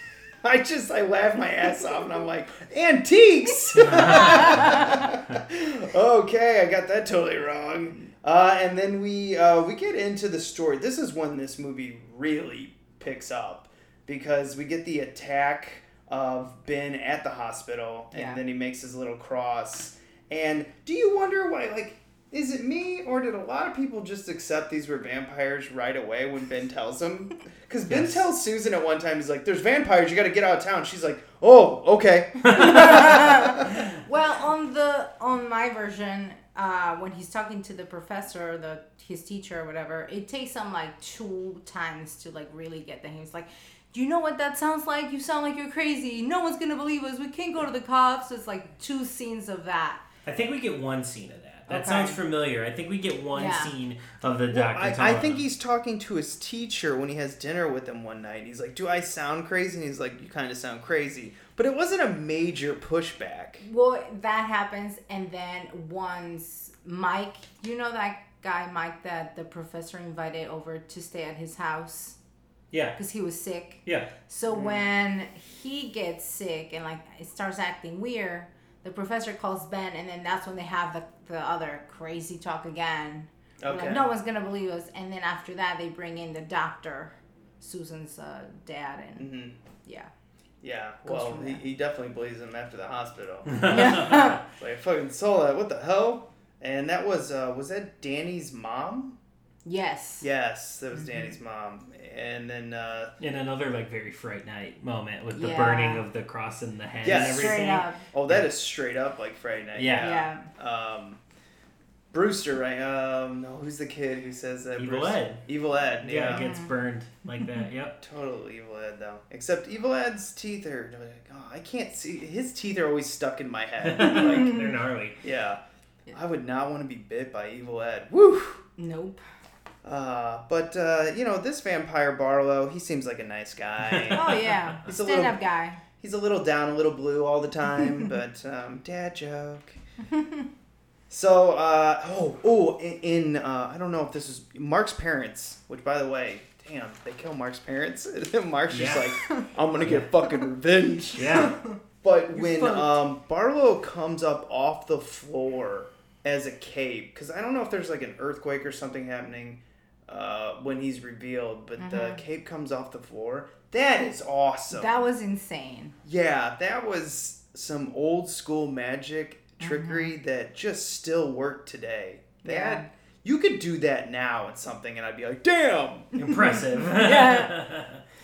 I just, I laugh my ass off and I'm like, antiques! okay, I got that totally wrong. Uh, and then we uh, we get into the story. This is when this movie really picks up because we get the attack of Ben at the hospital, and Yeah. then he makes his little cross. And do you wonder why? Like, is it me or did a lot of people just accept these were vampires right away when Ben tells them? Because Ben Yes. tells Susan at one time, he's like, "There's vampires. You got to get out of town." She's like, "Oh, okay." Well, on the on my version, uh, when he's talking to the professor, or the his teacher or whatever, it takes him like two times to like really get that. He's like, "Do you know what that sounds like? You sound like you're crazy. No one's gonna believe us. We can't go to the cops." It's like two scenes of that. I think we get one scene of that. That Okay. sounds familiar. I think we get one Yeah. scene of the doctor. I, I telling think him. he's talking to his teacher when he has dinner with him one night. He's like, "Do I sound crazy?" And he's like, "You kind of sound crazy." But it wasn't a major pushback. Well, that happens, and then once Mike, you know that guy Mike that the professor invited over to stay at his house yeah, because he was sick. yeah. So when he gets sick and like it starts acting weird, the professor calls Ben, and then that's when they have the, the other crazy talk again. They're Okay. Like, no one's gonna believe us, and then after that they bring in the doctor, Susan's uh, dad, and Mhm. Mm-hmm. yeah. Yeah. Goes Well, from he, there. he definitely believes him after the hospital. yeah. like I fucking saw that. What the hell? And that was uh, was that Danny's mom? Yes. Yes, that was Danny's mom. And then uh, In another like very Fright Night moment with the Yeah. burning of the cross in the head Yes. and everything. Straight up. oh, that is straight up like Friday Night. Yeah. yeah. Um, Brewster, right? Um, no, who's the kid who says that? Evil Brewster- Ed. Evil Ed. Yeah, Yeah. it gets burned like that. Yep. Total evil Ed though. Except evil Ed's teeth are like, oh, I can't see. His teeth are always stuck in my head. like, They're gnarly. yeah, I would not want to be bit by evil Ed. Woo. Nope. Uh, but uh, you know this vampire Barlow, he seems like a nice guy. Oh yeah. It's a little- Stand up guy. He's a little down, a little blue all the time, but um, dad joke. So, uh, oh, oh, in, in uh, I don't know if this is Mark's parents, which by the way, damn, they kill Mark's parents. And then Mark's just Yeah. like, I'm gonna get fucking revenge. Yeah. But when fucked. um, Barlow comes up off the floor as a cave, because I don't know if there's like an earthquake or something happening uh, when he's revealed, but the Mm-hmm. cape comes off the floor. That is awesome. That was insane. yeah, that was some old school magic trickery Mm-hmm. that just still worked today. That Yeah. you could do that now at something, and I'd be like, damn. Impressive.